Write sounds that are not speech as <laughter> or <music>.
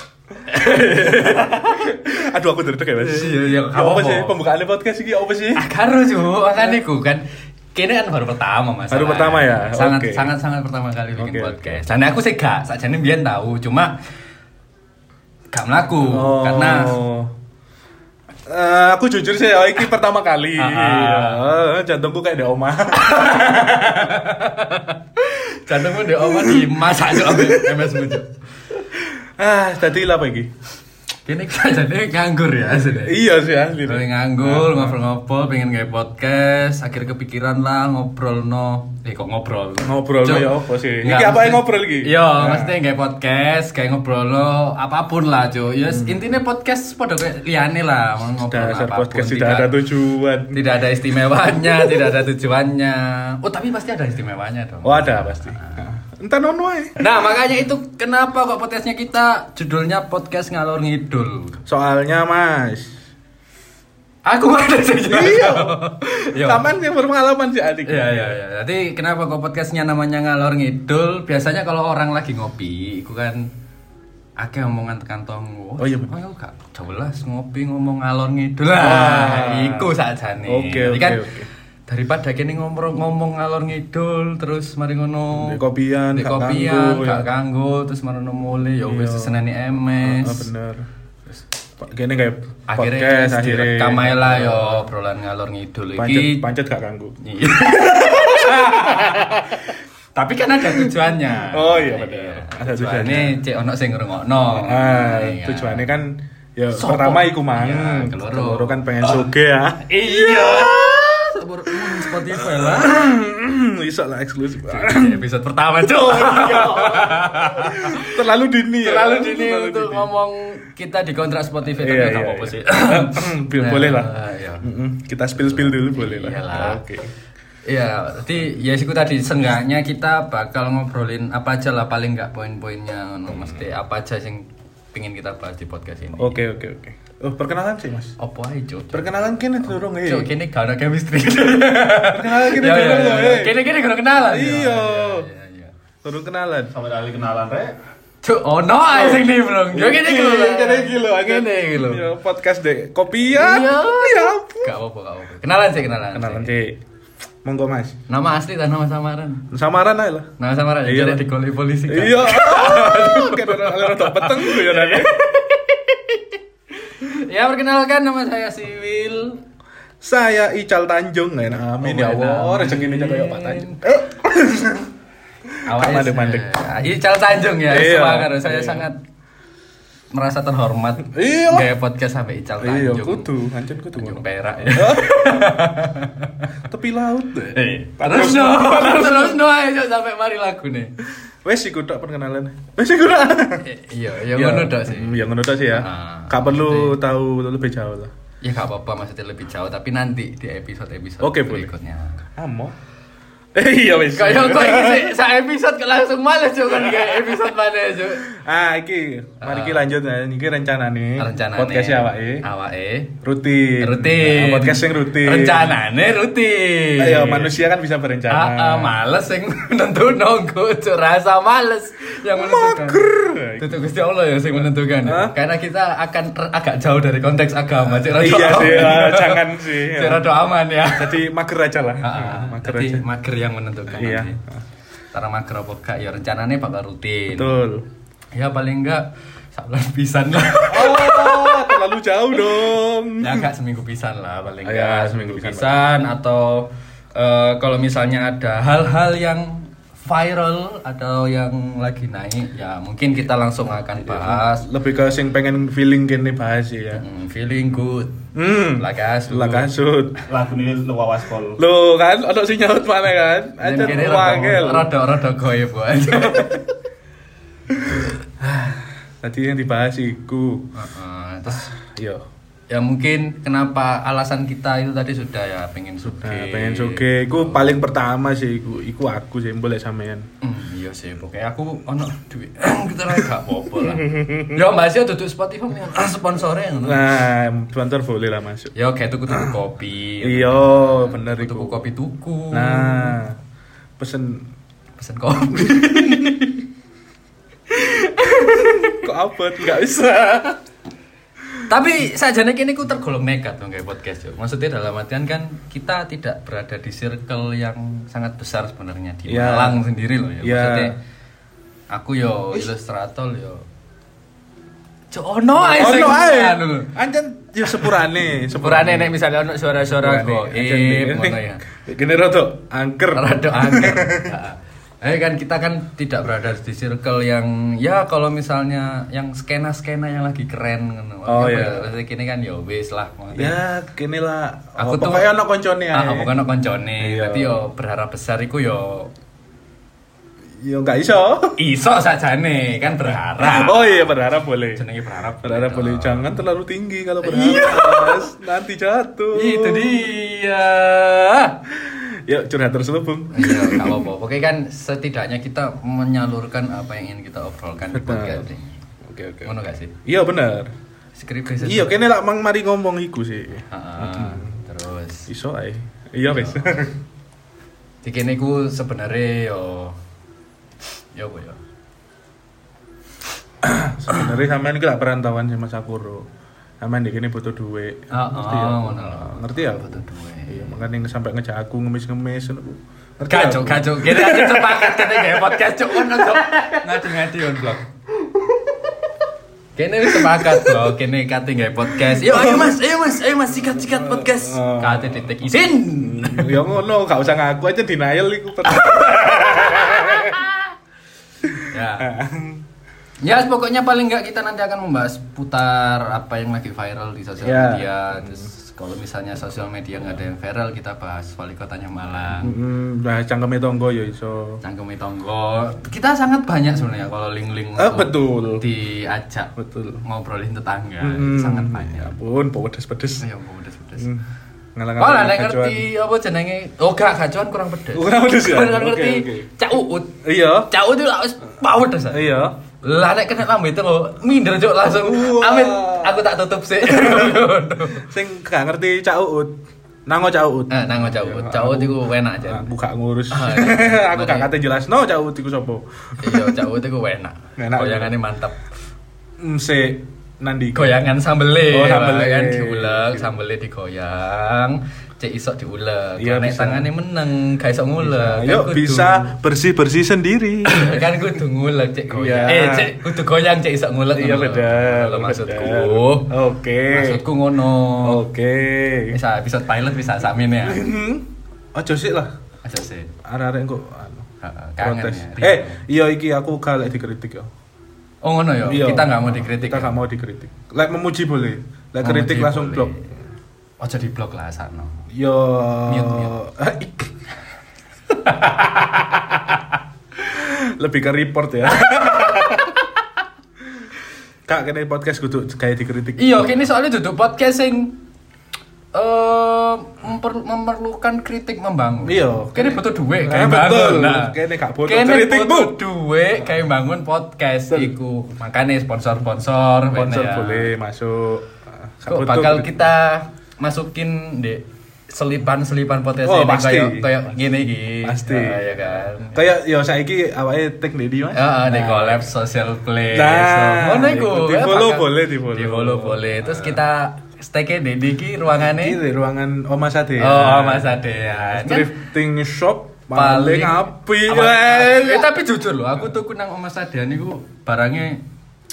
aduh aku duduk ya mas Iya, iya, Ya, apa apa? sih pembukaan podcast ini apa sih Akaru cu, makanya ku kan Kini kan baru pertama mas Baru pertama ya? Sangat, Oke. sangat, sangat pertama kali bikin Oke. podcast Dan aku sih gak, sajane biar tahu Cuma Gak melaku, Oh. karena Eh, aku jujur sih, oh, ini pertama kali Ah, ah. Eh, jantungku kayak di oma Jantungku di oma di masa cu Emas bucu ah tadi apa ini Kini sajane nganggur ya asli iya sih asli Lagi nganggur, ngobrol-ngobrol, pengen kayak podcast Akhir kepikiran lah, ngobrol no Eh kok ngobrol? ngobrol Cuk, ya apa sih ini nggak, apa yang maksudnya- ngobrol lagi Ya. Iya, maksudnya kayak podcast, kayak ngobrol lo apapun lah, cuy. Ya intinya podcast pada kayak liane lah, mau ngobrol Hmm. dasar apapun. podcast tidak ada tujuan tidak ada istimewanya, <laughs> tidak ada tujuannya. Oh, tapi pasti ada istimewanya dong. oh ada pasti Ah. entar nono ae. Nah, makanya itu kenapa kok podcastnya kita judulnya podcast ngalor ngidul. soalnya mas Aku nggak ada sih. Iya. <laughs> Iya. Taman yang berpengalaman sih adik. Iya iya iya. Jadi kenapa kok podcastnya namanya ngalor ngidul? Biasanya kalau orang lagi ngopi, itu kan akeh omongan tekan tonggo. Oh, iya, bener. bener. Oh, gak jelas ngopi ngomong ngalor ngidul. Wah. Nah, iku sakjane. Oke, Jadi oke, kan, oke. Daripada kene ngomong ngomong ngalor ngidul terus mari ngono. Di kopian, Di gak kopian, kanggo, gak ya. kanggo terus mari ngono mulai ya wis Iya. seneni Ah, emes. bener. Gini kayak Akhirnya podcast akhirnya. direkam ae lah yo ya, obrolan ngalor ngidul Pancet, iki. pancet gak ganggu. Iya. Tapi kan ada tujuannya. Oh, iya, bener. Ada Ada tujuannya. tujuannya. Cek ono sing ngrungokno. Ah, Iya. tujuannya kan ya Sopo? pertama iku mang. Iya, keloro. Keloro kan pengen suge <coughs> ya. Iya. Sebur hmm, Spotify lah. Bisa lah eksklusif. Di episode pertama, cuy. <laughs> Terlalu dini Oh, iya. ya. Terlalu dini Iya. Terlalu untuk dini. ngomong kita di kontrak Spotify tapi Iya, nggak iya, apa-apa iya. <coughs> sih. Bil- <clears throat> boleh lah. Nah, Iya. Mm-mm, Kita spill-spill dulu boleh Iyalah. lah. Oke. Iya, jadi ya siku tadi senggaknya kita bakal ngobrolin apa aja lah paling nggak poin-poinnya, Hmm. ngono. mesti apa aja yang pingin kita bahas di podcast ini. Oke, oke, oke. Oh, perkenalan sih, Mas. Apa aja, Cuk? Perkenalan kene dorong Cuk, ya. kini gak ada chemistry. <laughs> Perkenalan kene Ya, ya, dorong ya, ya. ya. Kini kini gak kenalan. Iya. iya, iya. Dorong kenalan. sama kali kenalan rek Cuk, ono ae sing nih, Bro. Yo kini iki lho. Iya, Kene iki lho, Kene iki lho. Ya, podcast deh. Kopian. Iya. Ya ampun. Gak apa-apa, gak apa-apa. Kenalan sih, kenalan. Kenalan sih. sih. Monggo Mas. Nama asli dan nama samaran. Samaran ae lah. Nama samaran Iya. jadi di polisi. kan? <laughs> Iya. Kene ora tok peteng gitu ku ya nanti. Ya perkenalkan nama saya Siwil. Saya Ical Tanjung ya. Amin Oh, ya Allah. Rezekine jaga ya Pak Tanjung. Eh, <laughs> Awalnya Kak mandek-mandek. Ical Tanjung ya, Iya. semangat. Saya Iya. sangat merasa terhormat. Iya. Gaya podcast sampai Ical Iya, Tanjung. kudu, ngancen kudu. Tanjung ngono. Perak ya. <laughs> Tepi laut. Eh, terus no, terus no ayo Cok, sampai mari lagu nih. Wes iku tok perkenalan. Wes iku tok. Eh, Iya, <laughs> ya ngono tok sih. Hmm, Ya ngono tok sih ya. Ah, Gak perlu tahu lebih jauh lah. Ya gak apa-apa maksudnya lebih jauh tapi nanti di episode-episode Oke, boleh. berikutnya. Amo. <laughs> Eh iya wes. Kayak kok ini sih, sa episode kok langsung males Cok, kan kayak episode mana Cok. Ah, iki mari ki lanjut ya. Iki rencanane. Rencanane podcast awake. Awake Rutin. rutin. Nah, podcast yang rutin. Rencanane rutin. Ayo manusia kan bisa berencana. Ah, ah, males <laughs> yang menentu nonggo Cuk. rasa males yang menentukan. Mager. Tutup Gusti Allah ya yang menentukan. Hah? Karena kita akan ter- agak jauh dari konteks agama. Cik, rada Iya sih, aman. ah, jangan sih. Cik, rada aman ya. Jadi mager aja lah. Ah, ah, Ah, mager Jadi aja. mager yang menentukan. Iya. nanti. Antara mager apa enggak ya rencananya bakal rutin. Betul. Ya paling enggak sebulan pisan lah. Oh, terlalu jauh dong. Ya enggak seminggu pisan lah paling Ah, ya, enggak seminggu pisan, atau eh, kalau misalnya ada hal-hal yang viral atau yang lagi naik ya mungkin kita langsung Iya. akan bahas Lebih ke sing pengen feeling gini bahas sih ya. Hmm, feeling good Hmm. lagas Lah kasut. lagu ini lu wawas pol Lo kan, ada sing nyaut mana kan? Aja wangel. rada rada goib wae. Tadi yang dibahas <laughs> iku. Iya. Heeh, terus Yo. ya mungkin kenapa alasan kita itu tadi sudah ya pengen suge Nah, pengen soge, iku paling pertama sih iku, iku aku sih boleh sampean. Hmm, iya sih, pokoknya aku ono duit <clears throat> kita lagi gak apa-apa lah Ya mbak Sia duduk Spotify punya sponsornya Ah, ngono. Nah, banter boleh lah masuk. Ya kayak tuku tuku kopi Iya, bener Tuku iku. Nah. kopi tuku Nah, pesen pesen kopi. <laughs> Kok abot nggak bisa. Tapi sajane kini ku tergolong nekat dong kayak podcast yo. Maksudnya dalam artian kan kita tidak berada di circle yang sangat besar sebenarnya di Ya. Malang sendiri loh ya. Ya. Maksudnya aku yo ilustrator yo. Cok ono ae Oh, sing no, anu lho. Anjan ya sepurane, Sepurane nek misalnya ono suara-suara goib ngono ya. Gini rodo, <laughs> angker. Rada angker. Heeh. Eh kan kita kan tidak berada di circle yang ya kalau misalnya yang skena-skena yang lagi keren ngono. Oh, Ya, iya. maksudnya kini kan yo wis lah. maksudnya. Ya, gini lah. aku Oh, tuh pokoknya ono koncone Ah, ae. aku kan koncone Iya. tapi yo berharap besar iku yo Ya nggak iso. iso sajane kan berharap <laughs> Oh iya berharap boleh. jenenge berharap Berharap gitu. boleh. Jangan terlalu tinggi kalau berharap. Nanti jatuh. Iya. itu dia Yuk curhat terselubung. Iya, nggak apa-apa. Oke kan setidaknya kita menyalurkan apa yang ingin kita obrolkan di Betul. podcast ini. Oke oke. Ngono gak sih? Iya benar. Skripnya sih. Iya kene lak mang mari ngomong iku sih. Ah. Heeh, Terus Iso ae. Iya wis. iki niku sebenarnya yo yo apa yo. Sebenarnya sampean iki lak perantauan sama Sakuro. Sampean iki kene butuh duit. Heeh, Ngerti ya? Ah, ngono lho. Ngerti ya? Butuh duit. Iya, makanya sampai ngejak aku ngemis-ngemis ngono. ku. Ngerti ya? Kacau, kacau. Kita aja sepakat kita kayak podcast cuk ono cuk. Ngadi-ngadi on blog. Kene wis sepakat bro, kene kate gawe podcast. Yo ayo Mas, ayo Mas, ayo Mas sikat-sikat podcast. Kate titik izin. ya ngono, gak usah ngaku aja denial iku. Eh. Ya. Ya, pokoknya paling nggak kita nanti akan membahas putar apa yang lagi viral di sosial Ya. media. Terus kalau misalnya sosial media nggak ada yang viral, kita bahas wali kotanya Malang. Hmm, nah cangkeme tonggo ya iso. Cangkeme Tonggo. Kita sangat banyak sebenarnya kalau link-link Eh, untuk betul. diajak Betul. ngobrolin tetangga. Hmm, Sangat banyak. Ya ampun, pedes-pedes. Ya ampun pedes-pedes. Hmm. Kalau Ngalang-ngalang. ada yang kacuan. Oh, ngerti apa jenenge? Oh, gak kacuan kurang pedes. Kurang pedes ya? Kalau nggak Oke, ngerti oke. cak uut. Iya. Cak uut itu lah wis pau pedes. ah. Iya. Lah nek kena lambe itu lo minder cuk langsung. Wah. Amin, aku tak tutup Eh, sih. <laughs> Sing gak ngerti Cak Uut. Nango Cak Uut. Nah, nang cak Ya, uut. Cak uut iku enak aja. Aku gak ngurus. Ah, iya. <laughs> Aku gak kate jelas no Cak Uut iku sapa. Iya, cak uut iku enak. Enak. ya. Goyangannya mantap. Hmm, sik nandi. goyangan sambele Oh, sambele. kan diuleg sambele digoyang cek isok diuleg Iya, ya, nek bisa. tangane meneng gak iso nguleg Kan Ayo kudu- bisa bersih-bersih sendiri. <laughs> kan kudu nguleg cek goyang Iya. eh cek kudu goyang cek isok nguleg ngono Iya lho. bener. Ngono lho maksudku bener. Oke. maksudku ngono Oke. bisa episode pilot bisa samin ya Hmm. Ojo sik lah. aja sih Arek-arek kok anu, Heeh, kangen protes. ya Eh, iya iki aku kalek dikritik ya. oh ngono ya Iya. kita nggak mau dikritik Kita ya? nggak mau dikritik. Lek memuji boleh. Lek Mau kritik di- langsung boleh. blok. ojo di blok lah sakno Yo. Mute, mute. <laughs> Lebih ke report ya. Kak, kena podcast kudu kayak dikritik. Iya, kini soalnya duduk podcast sing eh, memper- memerlukan kritik membangun. Iya. kini butuh duit, Eh, kayak betul. bangun. Nah, Kene gak butuh Kene kritik, butuh Bu. duit, kayak bangun podcast iku. Makanya sponsor-sponsor, Sponsor bener ya. boleh masuk. Ah, gak Kok butuh bakal kritik. kita masukin di selipan-selipan podcast Oh, ini pasti. kayak kayak gini gini. Pasti. Ah, ya kan. Kayak yo saiki awake tek ndi Mas? Ah, di collab social play. Nah, So, ngono iku. di ya, follow bakal- boleh, di follow. Di follow boleh. Terus kita stake di iki ruangane. Ini di ruangan Oma Sade. Oh, Mas Adean. Kan Drifting shop paling api. Apa- Eh, tapi jujur loh, aku tuh nang Mas Adean iku barangnya